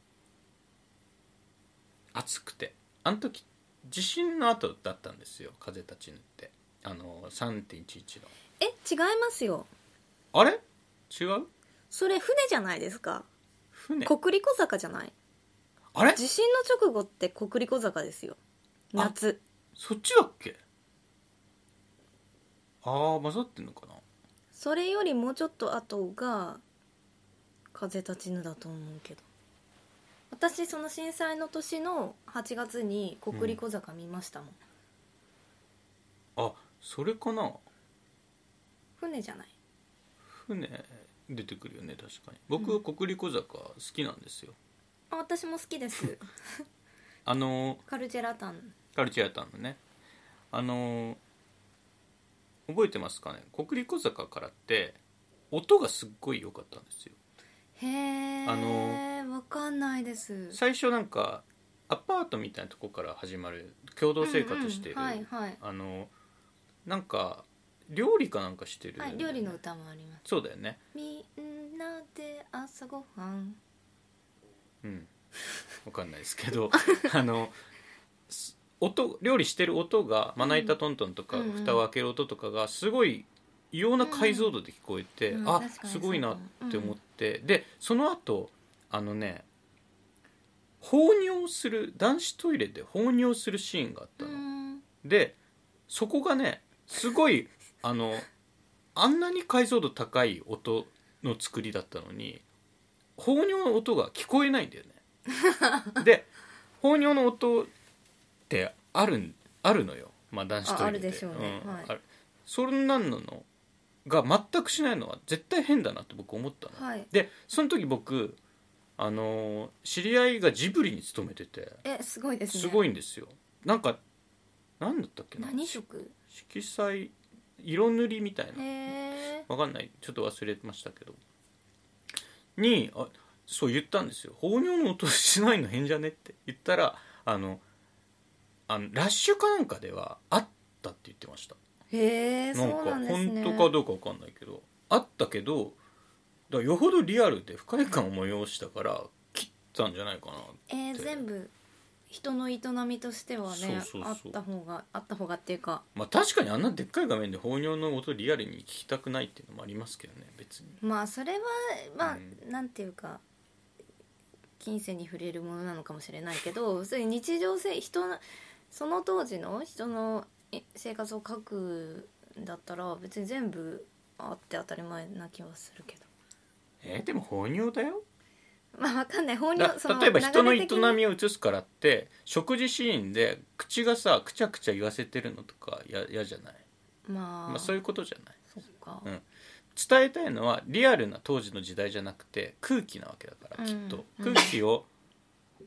暑くてあの時地震の後だったんですよ「風立ちぬ」ってあの3.11のえ違いますよあれ違うそれ船じゃないですか船国立坂じゃないあれ地震の直後って国立坂ですよあ夏そっちだっけああ混ざってんのかなそれよりもうちょっと後が風立ちぬだと思うけど私その震災の年の8月に国立坂見ましたもん、あそれかな船じゃない船出てくるよね確かに僕、国立小坂好きなんですよあ私も好きです あのカルチェラタンカルチェアタンのねあの覚えてますかね国立小坂からって音がすっごい良かったんですよへえあわかんないです最初なんかアパートみたいなとこから始まる共同生活してる、うんうんはいはいあのなんか料理かなんかしてる、はい料理の歌もありますそうだよねみんなで朝ごはんうん、わかんないですけど あのす音料理してる音がまな板トントンとか、うんうんうん蓋を開ける音とかがすごい異様な解像度で聞こえて、うんうんあ確かにすごいなって思って、でその後あのね放尿する男子トイレで放尿するシーンがあったうの、んでそこがねすごいあのあんなに解像度高い音の作りだったのに放尿の音が聞こえないんだ よねで放尿の音ってあるあるのよまあ男子トイレああるでしょうねんはいあるそんなんのが全くしないのは絶対変だなって僕思ったの、はいでその時僕あの知り合いがジブリに勤めててえすごいですねすごいいんですよなんか何だったっけな何色色彩色塗りみたいへなえわかんないちょっと忘れてましたけどにあそう言ったんですよ「放尿の音しないの変じゃね?」って言ったらあのあのラッシュかなんかではあったって言ってましたへえなそんうかなんですね本当かどうかわかんないけどあったけどだからよほどリアルで不快感を催したから切ったんじゃないかなえー、全部人の営みとしてはねそうそうそうあった方があった方がっていうかまあ確かにあんなでっかい画面で放尿の音リアルに聞きたくないっていうのもありますけどね別にまあそれはまあ、うなんていうか金銭に触れるものなのかもしれないけど普通に日常性人のその当時の人のえ生活を書くんだったら別に全部あって当たり前な気はするけどえーでも放尿だよまあわかんない本だ人その例えば人の流れ営的にみを映すからって食事シーンで口がさくちゃくちゃ言わせてるのとかや嫌じゃないまあ、まあ、そういうことじゃないそっか、うん伝えたいのはリアルな当時の時代じゃなくて空気なわけだから、うんきっとうん空気を、